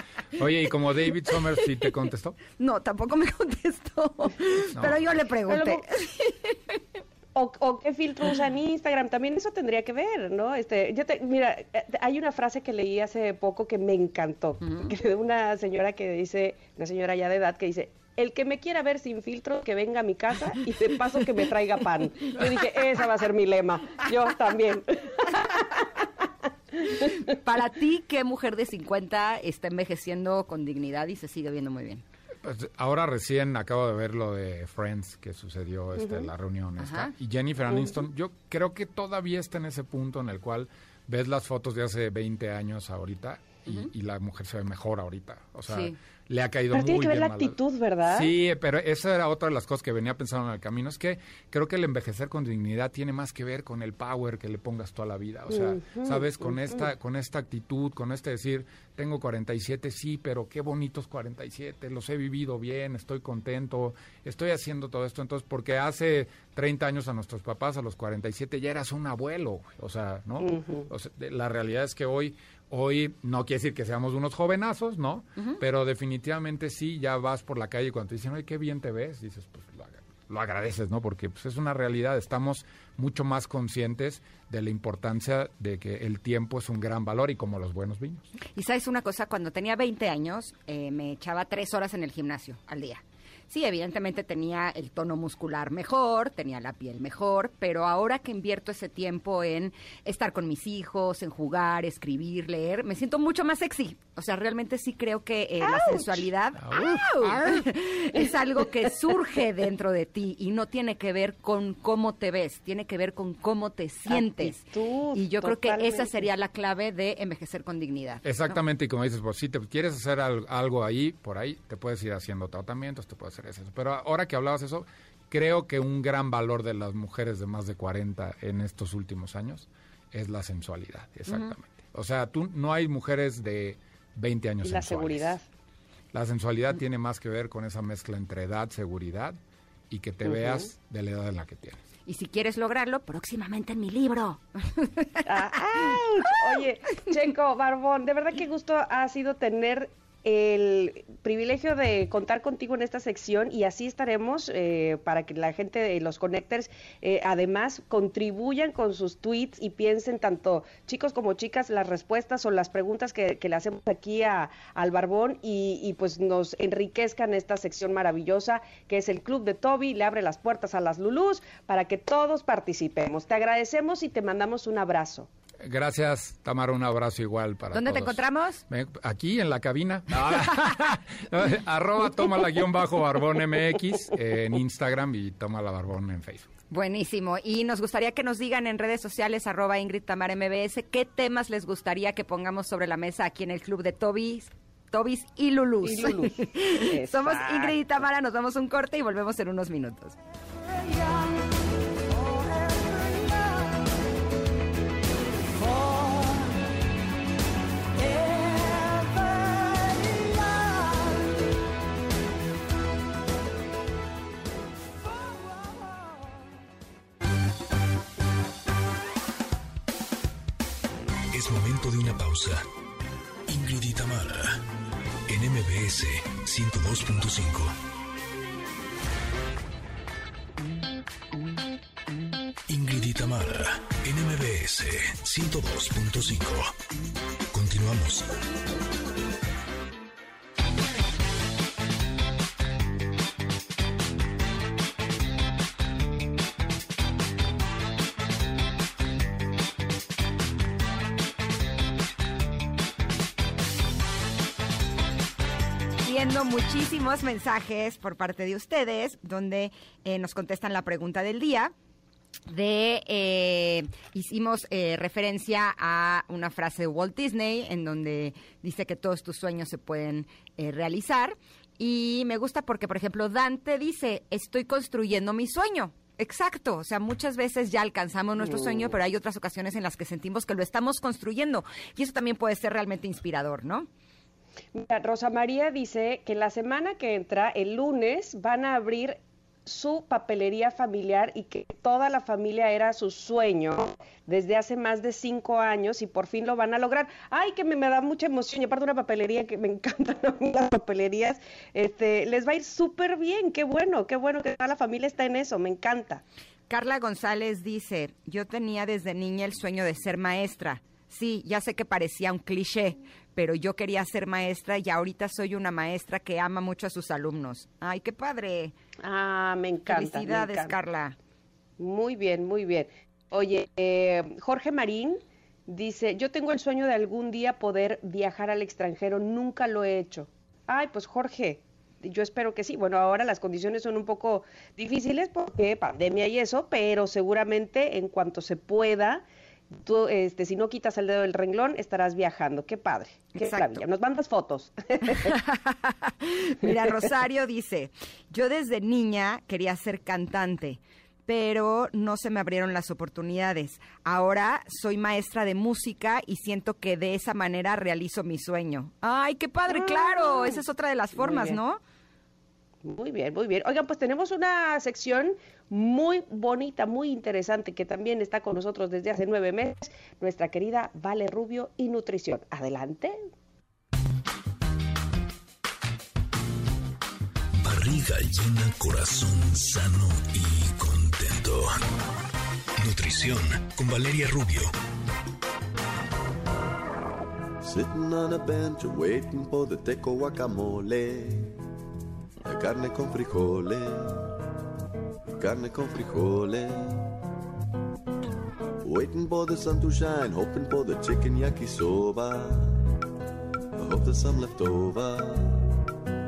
Oye, y como David Summers sí te contestó. No, tampoco me contestó. Pero yo le pregunté. O, o qué filtro usa en Instagram, también eso tendría que ver, ¿no? Este, yo te, mira, eh, hay una frase que leí hace poco que me encantó, que de una señora que dice, una señora ya de edad que dice, el que me quiera ver sin filtro, que venga a mi casa y de paso que me traiga pan. Yo dije, esa va a ser mi lema. Yo también. Para ti, ¿qué mujer de 50 está envejeciendo con dignidad y se sigue viendo muy bien? Pues, ahora recién acabo de ver lo de Friends que sucedió, este, la reunión esta. Y Jennifer Aniston, yo creo que todavía está en ese punto en el cual ves las fotos de hace 20 años ahorita y, y la mujer se ve mejor ahorita. O sea, Sí. Le ha caído Pero muy tiene que ver bien la mal. actitud, ¿verdad? Sí, pero esa era otra de las cosas que venía pensando en el camino. Es que creo que el envejecer con dignidad tiene más que ver con el power que le pongas toda la vida. O sea, sabes, con esta, con esta actitud, con este decir, tengo 47, sí, pero qué bonitos 47, los he vivido bien, estoy contento, estoy haciendo todo esto. Entonces, porque hace 30 años a nuestros papás, a los 47, ya eras un abuelo, o sea, ¿no? O sea, la realidad es que hoy Hoy no quiere decir que seamos unos jovenazos, ¿no? Pero definitivamente sí, ya vas por la calle y cuando te dicen, oye, qué bien te ves, dices, pues lo agradeces, ¿no? Porque pues, es una realidad, estamos mucho más conscientes de la importancia de que el tiempo es un gran valor y como los buenos vinos. Y sabes una cosa, cuando tenía 20 años, eh, me echaba tres horas en el gimnasio al día. Sí, evidentemente tenía el tono muscular mejor, tenía la piel mejor, pero ahora que invierto ese tiempo en estar con mis hijos, en jugar, escribir, leer, me siento mucho más sexy. O sea, realmente sí creo que eh, la sensualidad es algo que surge dentro de ti y no tiene que ver con cómo te ves, tiene que ver con cómo te sientes. Actitud, y yo creo que esa sería la clave de envejecer con dignidad. ¿no? Exactamente, y como dices, pues si te quieres hacer al- algo ahí, por ahí, te puedes ir haciendo tratamientos, te puedes hacer eso. Pero ahora que hablabas eso, creo que un gran valor de las mujeres de más de 40 en estos últimos años es la sensualidad, exactamente. O sea, tú no hay mujeres de 20 años Y la sensuales. seguridad. La sensualidad tiene más que ver con esa mezcla entre edad, seguridad y que te veas de la edad en la que tienes. Y si quieres lograrlo, próximamente en mi libro. Ah. Oye, Checo, Barbón, de verdad que gusto ha sido tener el privilegio de contar contigo en esta sección y así estaremos eh, para que la gente de los connectors eh, además contribuyan con sus tweets y piensen tanto chicos como chicas las respuestas o las preguntas que, le hacemos aquí a, al Barbón y, y, pues nos enriquezcan esta sección maravillosa que es el Club de Toby, le abre las puertas a las Lulús para que todos participemos. Te agradecemos y te mandamos un abrazo. Gracias, Tamara, un abrazo igual para ¿Dónde te encontramos? Me- Aquí en la cabina. Ah, arroba tómala guion bajo barbón MX en Instagram y tómala barbón en Facebook. Buenísimo. Y nos gustaría que nos digan en redes sociales, arroba Ingrid Tamara MBS, qué temas les gustaría que pongamos sobre la mesa aquí en el club de Tobis. Tobis y Lulus. Y Lulus. Somos. Ingrid y Tamara, nos damos un corte y volvemos en unos minutos. Pausa. Ingrid en MBS 102.5. Ingrid en MBS 102.5. Continuamos. Viendo muchísimos mensajes por parte de ustedes, donde eh, nos contestan la pregunta del día. De eh, hicimos eh, referencia a una frase de Walt Disney en donde dice que todos tus sueños se pueden eh, realizar y me gusta porque por ejemplo Dante dice estoy construyendo mi sueño Exacto, o sea, muchas veces ya alcanzamos nuestro sueño, pero hay otras ocasiones en las que sentimos que lo estamos construyendo y eso también puede ser realmente inspirador, ¿no? Mira, Rosa María dice que la semana que entra, el lunes, van a abrir su papelería familiar y que toda la familia era su sueño desde hace más de cinco años y por fin lo van a lograr. Ay, que me, da mucha emoción. Y aparte una papelería que me encantan las papelerías, este, les va a ir súper bien. Qué bueno, qué bueno que toda la familia está en eso. Me encanta. Carla González dice, yo tenía desde niña el sueño de ser maestra. Sí, ya sé que parecía un cliché, pero yo quería ser maestra y ahorita soy una maestra que ama mucho a sus alumnos. Ay, qué padre. Ah, me encanta. me Felicidades, encanta. Carla. Muy bien, muy bien. Oye, eh, Jorge Marín dice, yo tengo el sueño de algún día poder viajar al extranjero, nunca lo he hecho. Ay, pues Jorge, yo espero que sí. Bueno, ahora las condiciones son un poco difíciles porque pandemia y eso, pero seguramente en cuanto se pueda, tú, este, si no quitas el dedo del renglón, estarás viajando. Qué padre, qué Exacto. maravilla. Nos mandas fotos. Mira, Rosario dice, yo desde niña quería ser cantante, pero no se me abrieron las oportunidades. Ahora soy maestra de música y siento que de esa manera realizo mi sueño. Ay, qué padre, claro, esa es otra de las formas. ¿no? Muy bien, muy bien. Oigan, pues tenemos una sección muy bonita, muy interesante, que también está con nosotros desde hace nueve meses, nuestra querida Vale Rubio y Nutrición. Adelante. Barriga llena, corazón sano y contento. Nutrición con Valeria Rubio. Sitting on a bench waiting for the teco guacamole. Eh, carne con frijoles, carne con frijoles. Waiting for the sun to shine, hoping for the chicken yakisoba. I hope there's some left over.